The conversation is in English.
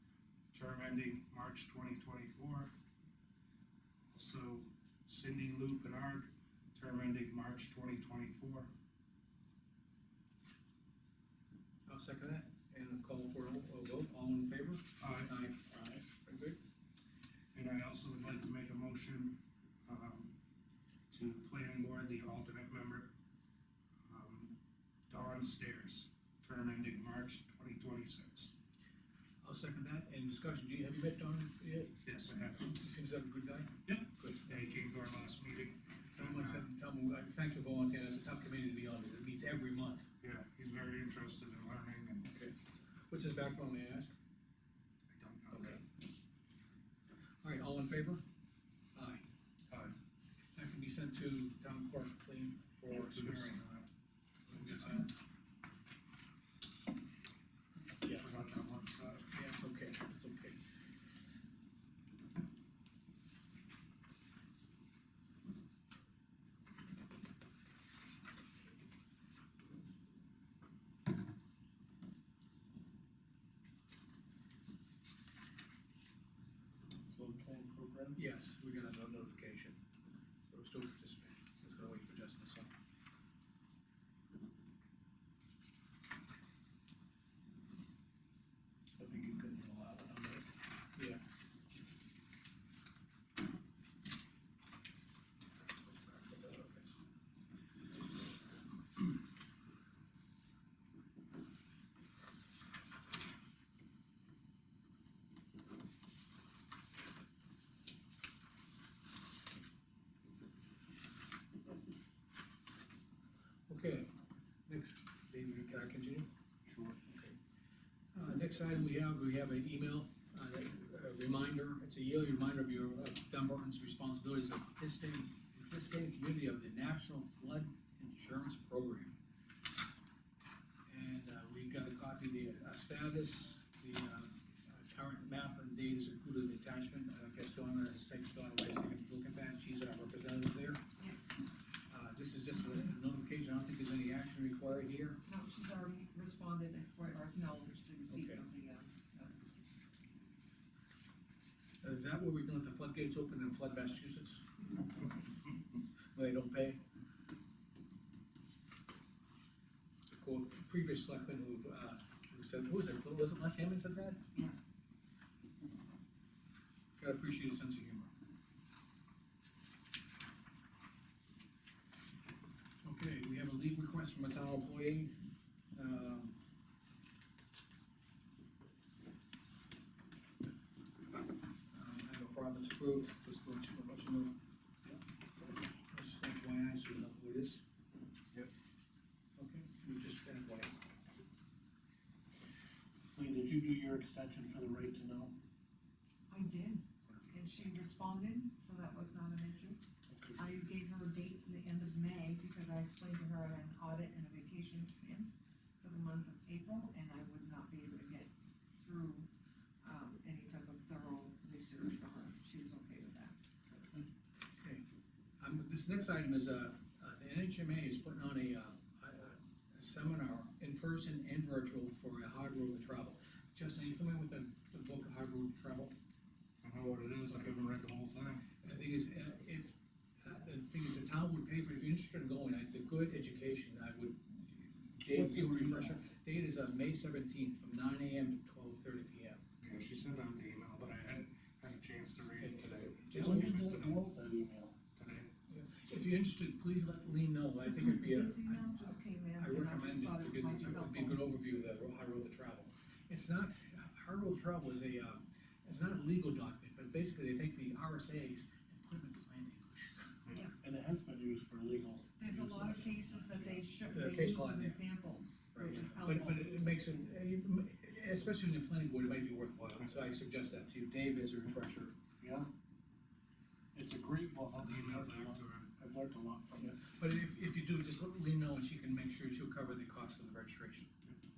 ending March twenty twenty-four. Also Cindy Lou Bernard, term ending March twenty twenty-four. I'll second that, and call for a a vote, all in favor? Aye. Aye. Very Uh, good. And I also would like to make a motion, um, to planning board, the alternate member, um, Dawn Stairs, term ending March twenty twenty-six. I'll second that, and discussion, do you, have you met Don yet? Yes, I have. Seems like a good guy. Yep. Good. Yeah, he came to our last meeting. Tell him, I said- tell him, I thank you volunteering, it's a tough committee to be on, because it meets every month. Yeah, he's very interested in learning and Okay. What's his background, may I ask? I don't know. Okay. All right, all in favor? Aye. Aye. That can be sent to town clerk, clean for swearing. Yeah, forgot that one side. Yeah, it's okay, it's okay. float plan program. Yes, we got a no- notification, so we're still participating, so it's gonna wait for Justin, so. I think you could allow it, I'm like, Yeah. Okay, next, David, can I continue? Sure. Okay. Uh, next item we have, we have an email, uh, that- a reminder, it's a yearly reminder of your, of Dunbarton's responsibilities of participating, participating community of the National Flood Insurance Program. And, uh, we got a copy of the uh, status, the, uh, uh, current map and data is included in the attachment, uh, I guess Donna has taken, Donna Rice, taken a look at that, she's our representative there. Uh, this is just a notification, I don't think there's any action required here. No, she's already responded and, or acknowledged the receipt Okay. of the, uh, notice. Is that where we're gonna let the floodgates open and flood Massachusetts? Where They don't pay? The co- previous selectman who, uh, who said, who was it, was it Les Hammond said that? Yeah. Gotta appreciate his sense of humor. Okay, we have a leave request from a town employee, um, Um, I have a province approved, just to let you, let you know. Just FYI, so you know who it is. Yep. Okay, we just FYI. Lee, did you do your extension for the right to know? I did, and she responded, so that was not an issue. Okay. I gave her a date in the end of May, because I explained to her I had an audit and a vacation plan for the month of April, and I would not be able to get through, um, any type of thorough research for her, she was okay with that. Okay. Um, this next item is, uh, uh, the NHMA is putting on a, uh, a- a seminar in person and virtual for a hard road to travel. Justin, are you familiar with the, the book Hard Road to Travel? I know what it is, I haven't read the whole thing. The thing is, uh, if, uh, the thing is, the town would pay for it, if you're interested in going, it's a good education, I would. Dave, What's you the- refresher, date is on May seventeenth, from nine AM to twelve thirty PM. Yeah, she sent out the email, but I hadn't had a chance to read it today. Just When leave did it that, to- you wrote that email? Today, If you're interested, please let Lean know, I think it'd be a. This email just came in, I and I recommend just thought it it because might it's, it be would be a helpful. good overview of the hard road to travel. It's not, hard road to travel is a, uh, it's not a legal document, but basically they take the RSAs and put them into plain English. And it has been used for legal. There's a lot of cases that they show, The they case use law in as there. examples, which is But, helpful. but it makes it, especially in the planning board, it might be worthwhile, so I suggest that to you, Dave, as a refresher. Yeah. It's a great book, I'll I've learned email a back lot, to her. I've learned a lot from it. But if, if you do, just let Lean know, and she can make sure she'll cover the cost of the registration.